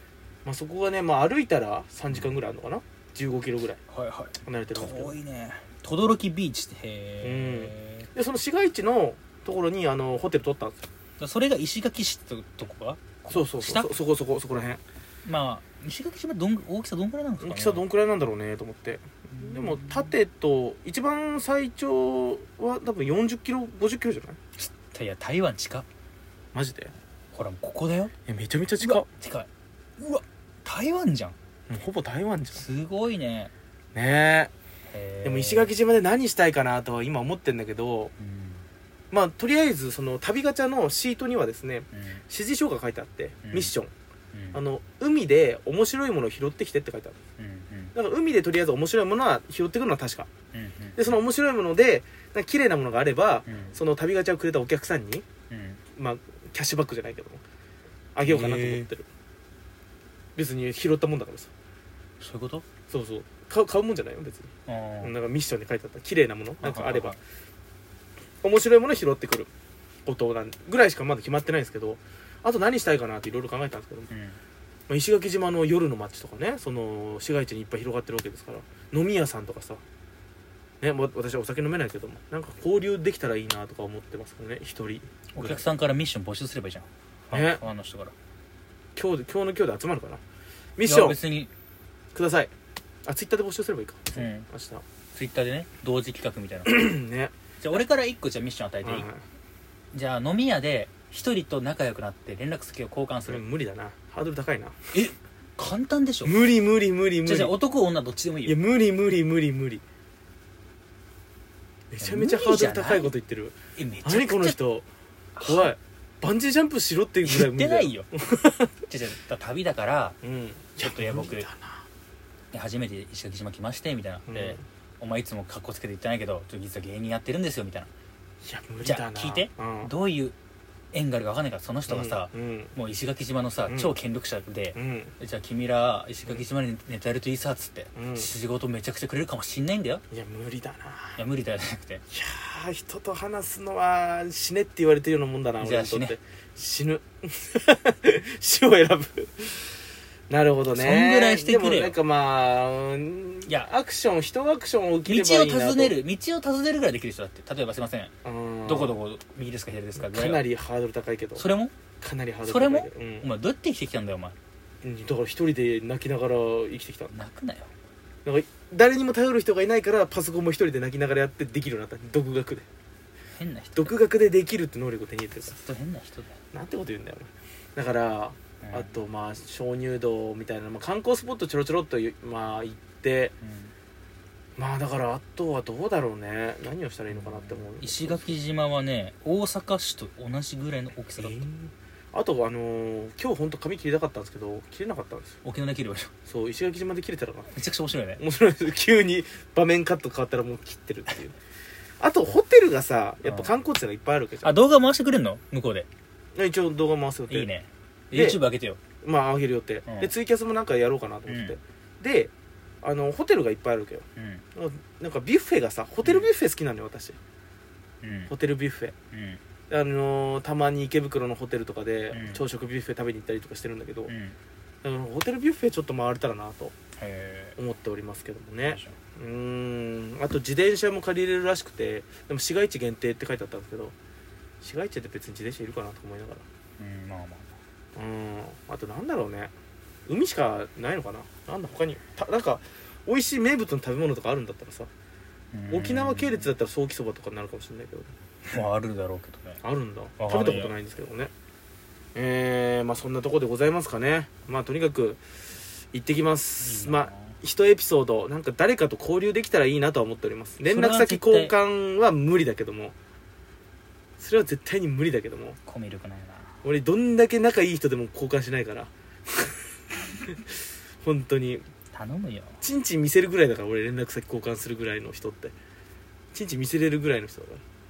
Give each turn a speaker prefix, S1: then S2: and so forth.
S1: まあ、そこがね、まあ、歩いたら3時間ぐらいあるのかな1 5キロぐらい
S2: はいはい
S1: 離れてるんですけど
S2: 遠いね轟ビーチってへえ、
S1: でその市街地のところにあのホテル取ったんですよ
S2: だからそれが石垣市ってとこか
S1: そうそう
S2: 下
S1: そうそこそこそこら辺
S2: まあ石垣島どん大きさどんぐらいなんですか、ね、
S1: 大きさどんくらいなんだろうねと思ってでも縦と一番最長は多分4 0キロ5 0キロじゃない
S2: いや台湾近っ
S1: マジで
S2: ほらもうここだよ
S1: いやめちゃめちゃ近っも
S2: 近いうわ台湾じゃん
S1: うほぼ台湾じ
S2: すごいね
S1: ゃんね
S2: へ
S1: え
S2: ー
S1: でも石垣島で何したいかなとは今思ってんだけど
S2: うん
S1: まあとりあえずその旅ガチャのシートにはですね
S2: うん
S1: 指示書が書いてあって、
S2: うん
S1: ミッション
S2: うん
S1: あの海で面白いものを拾ってきてって書いてある
S2: うん
S1: だから海でとりあえず面白いものは拾ってくるのは確か
S2: うんうん
S1: でその面白いものでなんか綺麗なものがあれば、
S2: うん
S1: その旅ガチャをくれたお客さんに
S2: うん
S1: まあキャッシュバックじゃないけどあげようかなと思ってる、別に拾ったもんだからさ
S2: そういうこと
S1: そうそう買う買うもんじゃないよ別に、
S2: あー
S1: なんかミッションに書いてあった綺麗なものなんかあれば
S2: はい
S1: 面白いもの拾ってくることなんぐらいしかまだ決まってないんですけどあと何したいかなっていろいろ考えたんですけど、ま
S2: うん
S1: あ、石垣島の夜の街とかねその市街地にいっぱい広がってるわけですから飲み屋さんとかさね、わ私はお酒飲めないけどもなんか交流できたらいいなとか思ってますけどね一人
S2: お客さんからミッション募集すればいいじゃんファン
S1: ね
S2: ファンの人から
S1: 今日で今日の今日で集まるかなミ
S2: ミ
S1: ッション
S2: 別に
S1: くださいあツイッターで募集すればいいか、
S2: うん
S1: 明日
S2: ツイッターでね同時企画みたいな
S1: うん ね、
S2: じゃあ俺から1個じゃあミッション与えていい
S1: は
S2: じゃあ飲み屋で1人と仲良くなって連絡先を交換す
S1: い、
S2: る
S1: 無理だなハードル高いな
S2: え簡単でしょ
S1: 無理無理無理無
S2: じゃ
S1: 理
S2: あじゃあ男女どっちでもいい
S1: いや
S2: よ
S1: 無理無理無理無理めちゃめちゃハードル高いこと言ってる
S2: えめちゃ
S1: 何この
S2: くちゃ
S1: 人怖いバンジージャンプしろっていうぐらい
S2: 言っ
S1: 無理
S2: て
S1: だ
S2: ないよ じゃあじゃあだ旅だから
S1: うん
S2: ちょっといや僕
S1: 無理だな
S2: 初めて石垣島来ましてみたいな、
S1: うん
S2: でお前いつもかっこつけて言ってないけどちょっと実は芸人やってるんですよみたい
S1: いや無理
S2: じゃあ
S1: だな
S2: 聞いて
S1: うん
S2: などういう縁があるか分かんないからその人がさ、
S1: うん
S2: もう石垣島のさ、
S1: うん
S2: 超権力者で
S1: う、ん
S2: じゃあ君ら石垣島にネタやるといいさっつって、
S1: うん
S2: 仕事めちゃくちゃくれるかもしんないんだよ
S1: いや無理だない
S2: や無理だよ じゃなくて
S1: いやー人と話すのは死ねって言われてるようなもんだな
S2: じゃあ
S1: 俺にとって死ぬ 死を選ぶなるほどね
S2: そんぐらいしてくれよ
S1: でもなんかまあ、うん
S2: いや
S1: アクション人アクションを受ければ
S2: 道を
S1: いいなと
S2: 尋ねる道を尋ねるぐらいできる人だって例えばすいません、
S1: うん
S2: どこどこ右ですか左ですかぐら
S1: か
S2: い
S1: な
S2: は
S1: りハードル高いけど
S2: それも
S1: かなりハード
S2: そ
S1: ル
S2: れ
S1: 高い
S2: も
S1: けど、うん
S2: お前どうやって生きてきたんだよお前
S1: うんだから一人で泣きながら生きてきた
S2: 泣くなよ
S1: なんか誰にも頼る人がいないからパソコンも一人で泣きながらやってできるようになった独学で
S2: 変な人だ
S1: 独学でできるって能力を手に入れてる
S2: ず
S1: か
S2: っと変な人だよ
S1: らなんてこと言うんだよ俺だから
S2: うん
S1: あとまあ鍾乳洞みたいな、まあ、観光スポットちょろちょろっといまあ行って
S2: うん
S1: まあだからあとはどうだろうね何をしたらいいのかなって思う
S2: 石垣島はね大阪市と同じぐらいの大きさだっ
S1: え
S2: た、
S1: ーあとあのー今日本当髪切りたかったんですけど切れなかったんですよ
S2: 沖縄で切る場所
S1: そう石垣島で切れたらな
S2: めちゃくちゃ面白いね
S1: 面白い です急に場面カット変わったらもう切ってるっていうあとホテルがさやっぱ観光地がいっぱいあるわけじゃ
S2: あ
S1: ん
S2: 動画回してくれんの向こうで
S1: 一応動画回す予定
S2: いいね
S1: で
S2: YouTube 開けてよ
S1: まあ上げる予定、
S2: うん
S1: でツイキャスもなんかやろうかなと思って、
S2: う
S1: であのホテルがいっぱいあるわけよ
S2: うん
S1: なんかビュッフェがさホテルビュッフェ好きなのよ私
S2: うん
S1: ホテルビュッフェ
S2: うん
S1: あのーたまに池袋のホテルとかで
S2: うん
S1: 朝食ビュッフェ食べに行ったりとかしてるんだけど、
S2: うんへ
S1: だからホテルビュッフェちょっと回れたらなと
S2: え
S1: 思っておりますけどもねうーんあと自転車も借りれるらしくてでも市街地限定って書いてあったんですけど市街地って別に自転車いるかなとか思いながら
S2: うんまあまあ
S1: うーんあとなんだろうね海しかないのかななんだ他にたなんか美味しい名物の食べ物とかあるんだったらさ
S2: うん
S1: 沖縄系列だったらソーキそばとかになるかもしれないけど
S2: まああるだろうけどね
S1: あるんだ
S2: わかんな
S1: 食
S2: い
S1: べたことないんですけどねえー、まあそんなとこでございますかねまあとにかく行ってきます
S2: いい
S1: ま
S2: な
S1: あ一エピソードなんか誰かと交流できたらいいなとは思っております連絡先
S2: それ
S1: 交
S2: は絶対
S1: 換は無理だけどもそれは絶対に無理だけども
S2: コミュ力ない
S1: 俺どんだけ仲いい人でも交換しないから 本当に
S2: な頼むよ
S1: チンチン見せるぐらいだから俺連絡先交換するぐらいの人ってチンチン見せれるぐらいの人だから